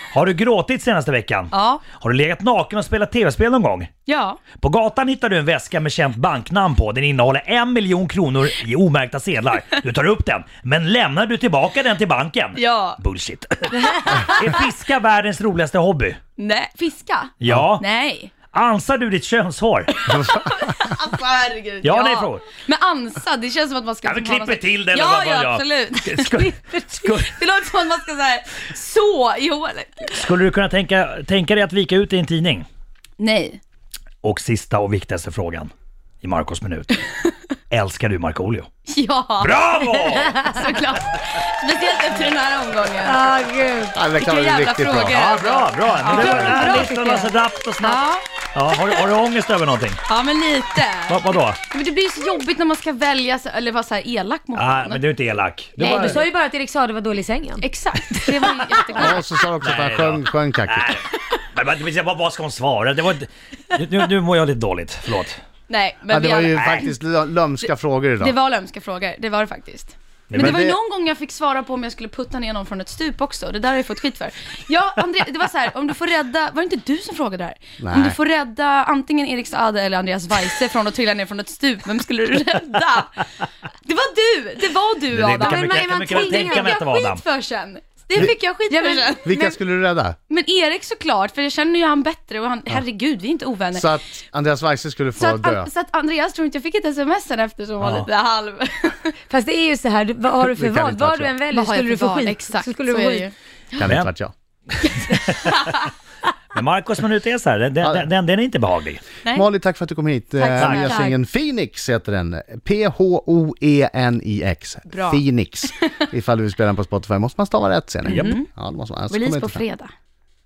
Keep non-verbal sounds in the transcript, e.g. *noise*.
Har du gråtit senaste veckan? Ja. Har du legat naken och spelat tv-spel någon gång? Ja. På gatan hittar du en väska med känt banknamn på. Den innehåller en miljon kronor i omärkta sedlar. Du tar upp den, men lämnar du tillbaka den till banken? Ja. Bullshit. Är fiska världens roligaste hobby? Nej. Fiska? Ja. Nej. Ansar du ditt könshår? Alltså herregud. Ja, nej, frågor. Men ansa, det känns som att man ska... Ja, men ha någon klipper slags- till den eller Ja, vad man ja gör. *laughs* absolut. Skulle, skulle, Det låter som att man ska så här, så i hålet. skulle du kunna tänka, tänka dig att vika ut i en tidning? Nej. Och sista och viktigaste frågan i Marcos minut. Älskar du Markoolio? Ja, Bravo! såklart. Speciellt efter den här omgången. Ah, gud. Ja, det kan Vilka vara jävla riktigt bra. frågor. Ja, bra, bra. Men det var den bra, här listan tycker var jag. så rappt och snabbt. Ja. Ja. Ja, har, du- har du ångest över någonting? Ja men lite. Va, vadå? Men det blir ju så jobbigt när man ska välja, så- eller vara så här elak mot Nej, någon. men du är inte elak. Du Nej, bara- du sa ju bara att Erik Saade var dålig i sängen. Exakt, det var ju jättekonstigt. Ja, och så sa du också att han Nej sjöng, då. sjöng kackigt. Nej. Men, men, men, vad, vad ska hon svara? Det var, inte- nu, nu mår jag lite dåligt, förlåt. Nej men Ja, det vi var alla- ju Nej. faktiskt lö- lömska frågor idag. Det var lömska frågor, det var det faktiskt. Men, men det var ju det- någon gång jag fick svara på om jag skulle putta ner någon från ett stup också. Det där har jag fått skit för. Ja, André, det var så här, om du får rädda, var det inte du som frågade det här? Om Nej. du får rädda antingen Erik Saade eller Andreas Weise från att trilla ner från ett stup, vem skulle du rädda? Det var du, det var du Det, det, det Adam. kan men mycket, jag man kan mycket väl tänker- tänka mig att det var Adam. skit för sen. Det fick jag skit för sen. Vilka skulle du rädda? Men Erik såklart, för jag känner ju han bättre och han, herregud, vi är inte ovänner. Så att Andreas Weise skulle få Så att, dö. an, så att Andreas tror inte jag fick ett sms sen efter som var Ja. lite halv. Fast det är ju så här, du- vad har du för Det kan val? inte vara Vad du så. än väljer Vad har jag skulle du för få val? skit. Exakt, så skulle så du är få det skit. ju. Kan Men- inte varit jag. Men Marcos minut är så här, den, Ja. den, den, den är inte behaglig. Nej. Molly, tack för att du kom hit. Eh, snälla. Nya singeln Phoenix heter den. E P-H-O-E-N-I-X. Bra. *laughs* Phoenix. Ifall du vill spela den på Spotify måste man stava rätt sen. Japp. Ja, det måste man. Annars kommer Mm. Release inte på fram. fredag.